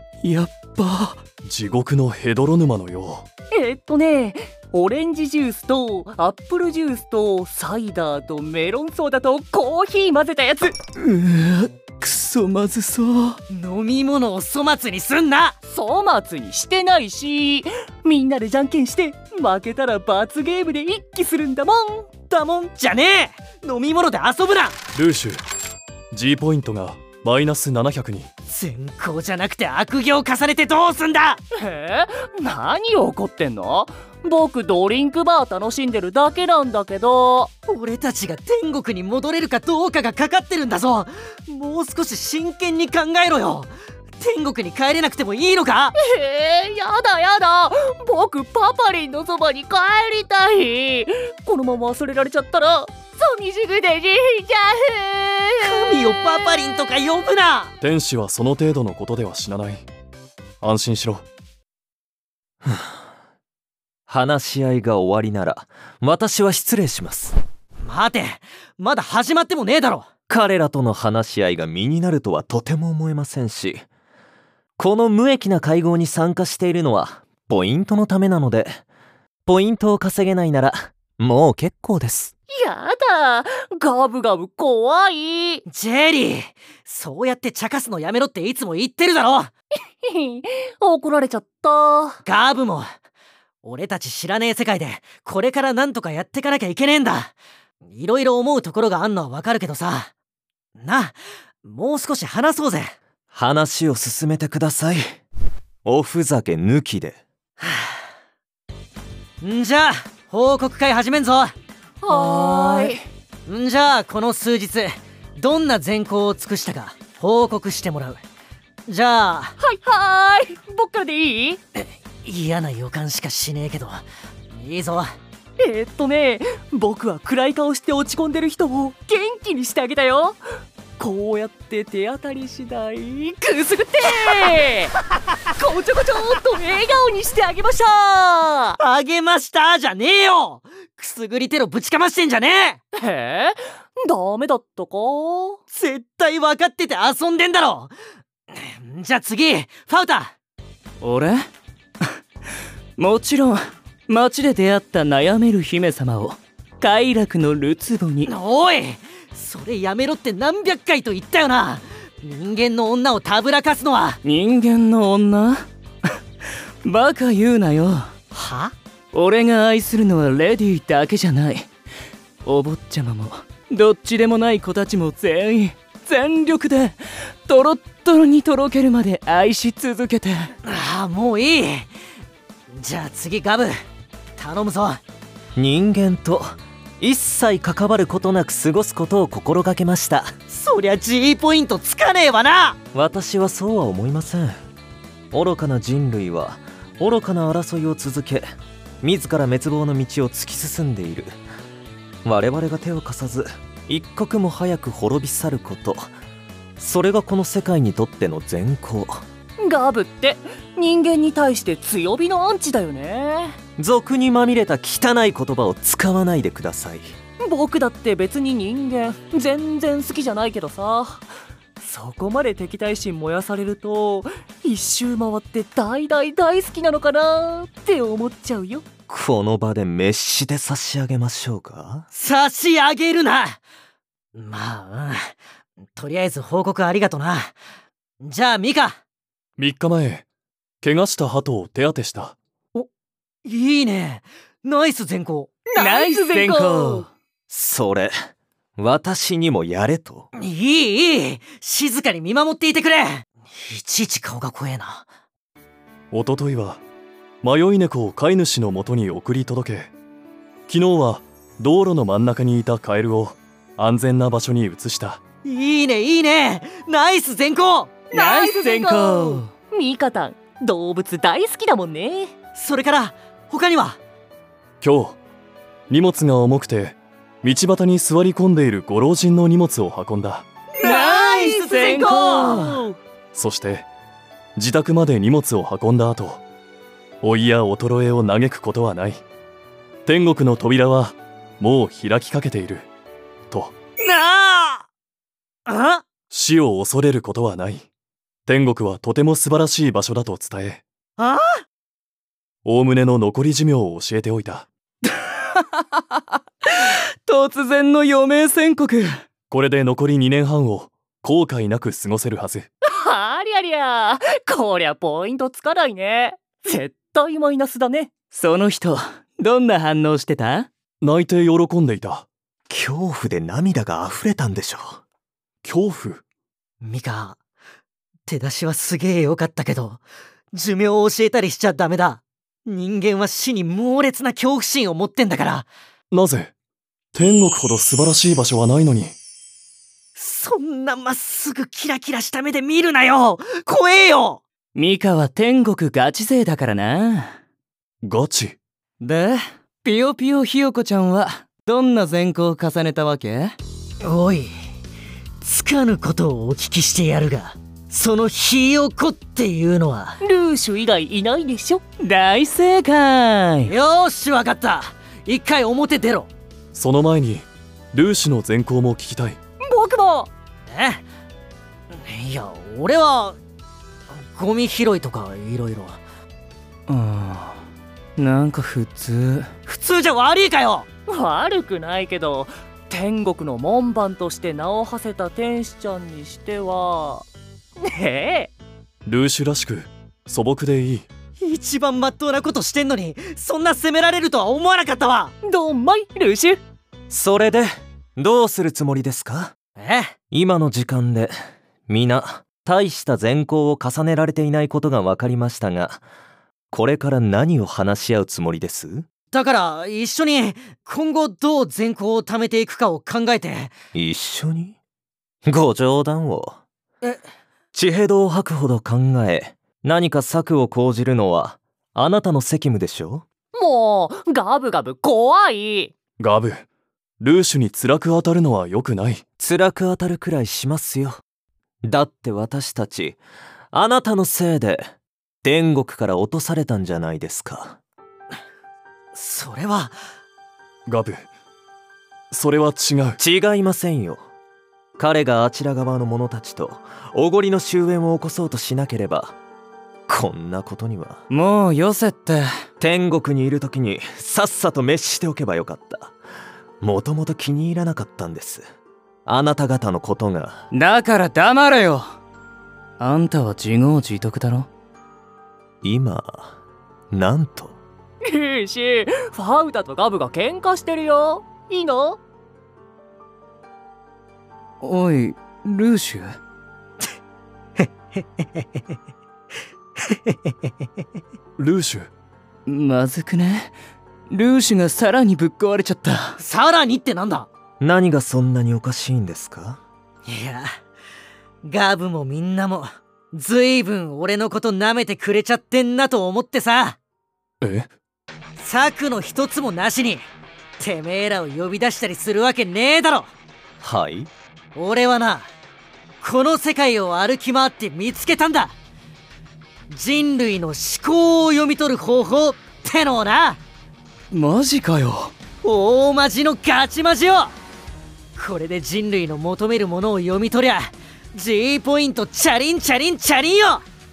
やっぱ地獄のヘドロ沼のようえっとねオレンジジュースとアップルジュースとサイダーとメロンソーダとコーヒー混ぜたやつうわくそまずそう飲み物を粗末にすんな粗末にしてないしみんなでじゃんけんして負けたら罰ゲームで一気するんだもんだもんじゃねえ飲み物で遊ぶなルーシュ G ポイントがマイナス700に善行じゃなくて悪行重ねてどうすんだえー、何怒ってんの僕ドリンクバー楽しんでるだけなんだけど俺たちが天国に戻れるかどうかがかかってるんだぞもう少し真剣に考えろよ天国に帰れなくてもいいのかえー、やだやだ僕パパリンのそばに帰りたいこのまま忘れられちゃったら寂しくて死んじうゃ神をパパリンとか呼ぶな天使はその程度のことでは死なない安心しろ話し合いが終わりなら私は失礼します待てまだ始まってもねえだろ彼らとの話し合いが身になるとはとても思えませんしこの無益な会合に参加しているのはポイントのためなのでポイントを稼げないならもう結構ですやだガブガブ怖い ジェリーそうやって茶化すのやめろっていつも言ってるだろ怒られちゃったガーブも俺たち知らねえ世界でこれからなんとかやってかなきゃいけねえんだいろいろ思うところがあんのはわかるけどさなあもう少し話そうぜ話を進めてくださいおふざけ抜きでんじゃあ報告会始めんぞはーいんじゃあこの数日どんな善行を尽くしたか報告してもらうじゃあはいはーい僕からでいい嫌な予感しかしねえけどいいぞえーっとね僕は暗い顔して落ち込んでる人を元気にしてあげたよこうやって手当たり次第くすぐ ってこちょこちょっと笑顔にしてあげましたあげましたじゃねえよくすぐりテロぶちかましてんじゃねえへえダメだったか絶対分かってて遊んでんだろんじゃあ次ファウタ俺 もちろん街で出会った悩める姫様を快楽のるつぼにおいそれやめろって何百回と言ったよな人間の女をたぶらかすのは人間の女 バカ言うなよは俺が愛するのはレディーだけじゃないお坊ちゃまもどっちでもない子たちも全員全力でトロットロにとろけるまで愛し続けてああもういいじゃあ次ガブ頼むぞ人間と一切関わることなく過ごすことを心がけましたそりゃ G ポイントつかねえわな私はそうは思いません愚かな人類は愚かな争いを続け自ら滅亡の道を突き進んでいる我々が手を貸さず一刻も早く滅び去ることそれがこの世界にとっての善行ガブって人間に対して強火のアンチだよね俗にまみれた汚い言葉を使わないでください僕だって別に人間全然好きじゃないけどさそこまで敵対心燃やされると一周回って大大大好きなのかなって思っちゃうよこの場で滅死で差し上げましょうか差し上げるなまあうんとりあえず報告ありがとなじゃあミカ3日前怪我した鳩を手当てしたいいねナイス善行ナイス善行それ私にもやれといいいい静かに見守っていてくれいちいち顔が怖えなおとといは迷い猫を飼い主のもとに送り届け昨日は道路の真ん中にいたカエルを安全な場所に移したいいねいいねナイス善行ナイス善行ミカタン動物大好きだもんねそれから他には今日荷物が重くて道端に座り込んでいるご老人の荷物を運んだナイス善行そして自宅まで荷物を運んだ後老いや衰えを嘆くことはない天国の扉はもう開きかけているとなああ死を恐れることはない天国はとても素晴らしい場所だと伝えあおおむねの残り寿命を教えておいた突然の余命宣告これで残り2年半を後悔なく過ごせるはずありゃりゃこりゃポイントつかないね絶対マイナスだねその人どんな反応してた泣いて喜んでいた恐怖で涙が溢れたんでしょう恐怖ミカ手出しはすげえ良かったけど寿命を教えたりしちゃダメだ人間は死に猛烈な恐怖心を持ってんだからなぜ天国ほど素晴らしい場所はないのにそんなまっすぐキラキラした目で見るなよ怖えよミカは天国ガチ勢だからなガチでピヨピヨひよこちゃんはどんな善行を重ねたわけおいつかぬことをお聞きしてやるがそのひよこっていうのはルーシュ以外いないでしょ大正解よーしわかった一回表出ろその前にルーシュの善行も聞きたい僕もえいや俺はゴミ拾いとかいろいろあーなんか普通普通じゃ悪いかよ悪くないけど天国の門番として名を馳せた天使ちゃんにしてはねルーシュらしく素朴でいい一番真っ当なことしてんのにそんな責められるとは思わなかったわえどんまいルーシュそれでどうするつもりですかえ今の時間で皆大した善行を重ねられていないことが分かりましたがこれから何を話し合うつもりですだから一緒に今後どう善行を貯めていくかを考えて一緒にご冗談をえ地平道を吐くほど考え何か策を講じるのはあなたの責務でしょもうガブガブ怖いガブルーシュに辛く当たるのは良くない辛く当たるくらいしますよだって私たちあなたのせいで天国から落とされたんじゃないですかそれはガブそれは違う違いませんよ彼があちら側の者たちとおごりの終焉を起こそうとしなければこんなことにはもうよせって天国にいる時にさっさと滅しておけばよかったもともと気に入らなかったんですあなた方のことがだから黙れよあんたは自業自得だろ今なんとルーシュファウタとガブが喧嘩してるよいいのおいルーシュルーシュまずくねルーシュがさらにぶっ壊れちゃったさらにってなんだ何がそんなにおかしいんですかいやガブもみんなもずいぶん俺のこと舐めてくれちゃってんなと思ってさえ策の一つもなしにてめえらを呼び出したりするわけねえだろはい俺はなこの世界を歩き回って見つけたんだ人類の思考を読み取る方法ってのをなマジかよ大マジのガチマジよこれで人類の求めるものを読み取りゃ G ポイントチャリンチャリンチャリンよ